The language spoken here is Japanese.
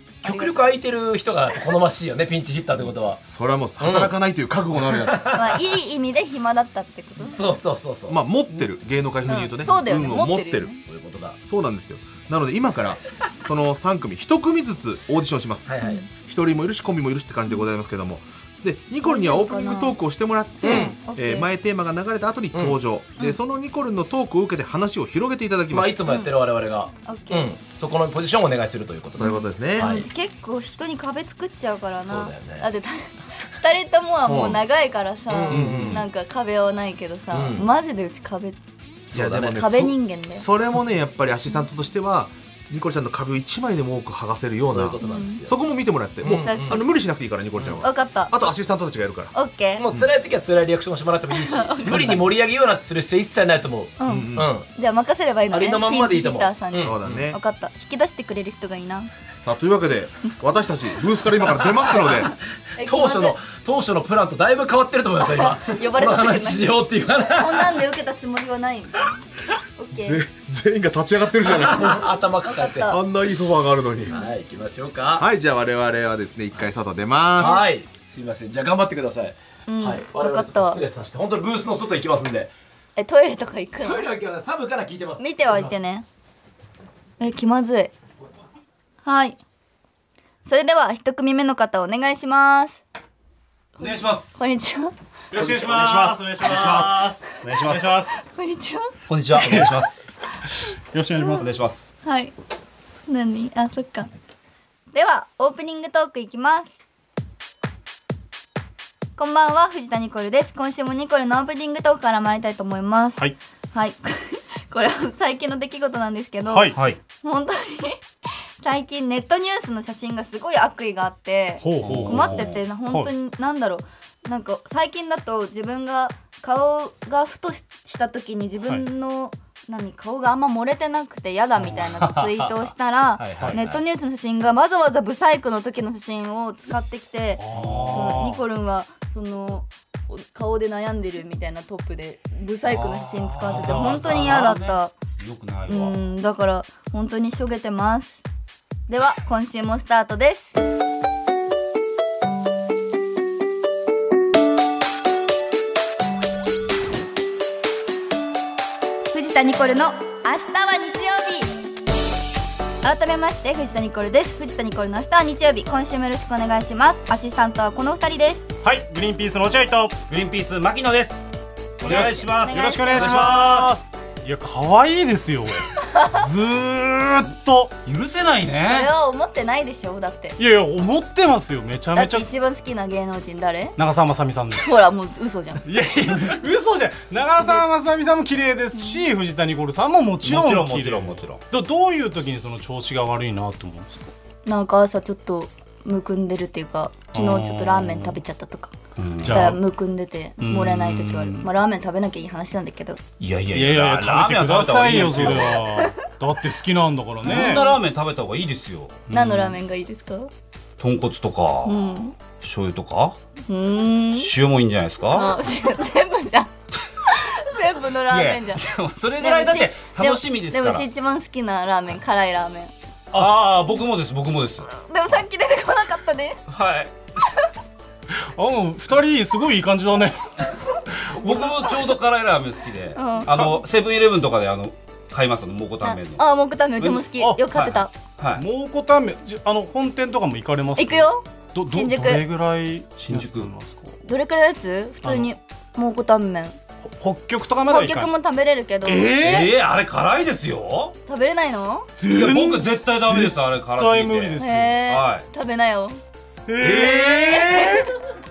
極力空いてる人が好ましいよねピンチヒッターってことはそれはもう働かないという覚悟のあるやまあいい意味で暇だったってことそうそうそうそうつまあ持ってる芸能界風に言うとねうんそうだよね運を持持っっててるよるねそういうことだそうなんですよなので今からその3組1組ずつオーディションしますはいはい1人もいるしコンビもいるしって感じでございますけどもでニコルにはオープニングトークをしてもらって、うんえー OK 前テーマが流れた後に登場、でそのニコルのトークを受けて話を広げていただきままあす、いつもやってる我々が、オッうケーん、そこのポジションをお願いするということそういうことですね、はいでも結構人に壁作っちゃうからなそうだよねってた 二人ともはもう長いからさ、うんうんうんなんか壁はないけどさ、うんマジでうち壁いやそうだでねもね壁人間だよそれもねやっぱりアシスタントとしてはニコルちゃんの壁を1枚でも多く剥がせるようそういなうことなんですよ、そこも見てもらって、もううん確あかにの無理しなくていいからニコルちゃんは、分かったあとアシスタントたちがいるからオッケーもう辛い時は辛いリアクションをしてもらってもいいし、無理に盛り上げようなんてする必要一切ないと思う。うん、うんうじゃあ任せればいいのあねりのまんまでいいと思うピンチヒッターさんに、うんそうだね、分かった引き出してくれる人がいいなさあというわけで私たちブースから今から出ますのでえん。当初の当初のプランとだいぶ変わってると思いますよ今。呼ばれこたの時話しようっていう 話こんなんで受けたつもりはないオッケぜー全員が立ち上がってるじゃない頭抱えて。わかはあんないいソファーがあるのにい行きましょうか。はいじゃあ我々はですね一回外出ますはい。すいませんじゃあ頑張ってください。うんはい。わかった我々ちょと失礼させて本当にブースの外行きますんで。えトイレとか行くトイのレは今日はサブから聞いてます。見てはいてねえ気まずいはいそれでは一組目の方お願いしますお願いします。こんにちは よろしくお願いします。お願いします。お願いします。お願いします。こんにちはこんにちは。お願いします。よろしくお願いします。お願いします。はい何あそっかではオープニングトークいきますこんばんは藤田ニコルです今週もニコルのオープニングトークから参りたいと思いますはい。はい これは最近の出来事なんですけど、はい。はい。本当に 最近ネットニュースの写真がすごい悪意があってほうほうほう。困っててな本当はい。になんだろうなんか最近だと自分が顔がふとしした時に自分の、何顔があんま漏れてなくて嫌だみたいな ツイートをしたらはいはいはいネットニュースの写真がわざわざブサイクの時の写真を使ってきてそのニコルンはそのお顔で悩んでるみたいなトップでブサイクの写真使っててあー本当に嫌だった。よくないうわ。んだから本当にしょげてますでは今週もスタートです藤田ニコルの明日は日曜日改めまして藤田ニコルです藤田ニコルの明日は日曜日今週もよろしくお願いしますアシスタントはこの二人ですはい。グリーンピースの落合と。グリーンピース牧野です。お願いします。よろしくお願いします。いや、可愛いです よ。ずーっと。許せないそれね。は思ってないでしょだっていやいや、思ってますよ。めちゃだっめちてゃ。一番好きな芸能人誰長澤まさみさんです。ほらもう嘘じゃんいやいや、嘘じゃん。長澤まさみさんも綺麗ですし、藤田ニコルさんももちろんも綺ち麗。ろんもちろんもちろん。どどういう時にその調子が悪いなと思うんですか。なんか朝ちょっとむくんでるっていうか昨日ちょっとラーメン食べちゃったとかしじたゃらあむくんでて漏れない時はあるうんまあラーメン食べなきゃいい話なんだけどいやいやいやいやいや食べてくださいよそれこんはだって好きなんだからねなラーメン食べた方がいいですよ。何のラーメンがいいですか豚骨とかうんう醤油とかーん塩もいいんじゃないですか。あ全部じゃん全部のラーメンじゃんいやでもそれぐらいだって楽しみですかもらうち。一番好きなラーメン辛いラーメンああ僕もです僕もです。でもさっき出てこなかったねはい。あもう二人すごいいい感じだね僕もちょうど辛いラーメン好きで、うんあのセブンイレブンとかであの買いますのモコタンあ麺の。あ木炭麺うちも好きうんあよく買ってたはい。蒙古タンメンじあの本店とかも行かれます行くよどど新宿どれぐらい新宿いますかどれくらいのやつ普通に木炭麺ほ北極とかまでは北行極かないも食べれるけどえええあれ辛いですよ。食べれないのー、いや僕絶絶対ダメですあれ辛すぎて対無理ですよえへはえ食べなよえ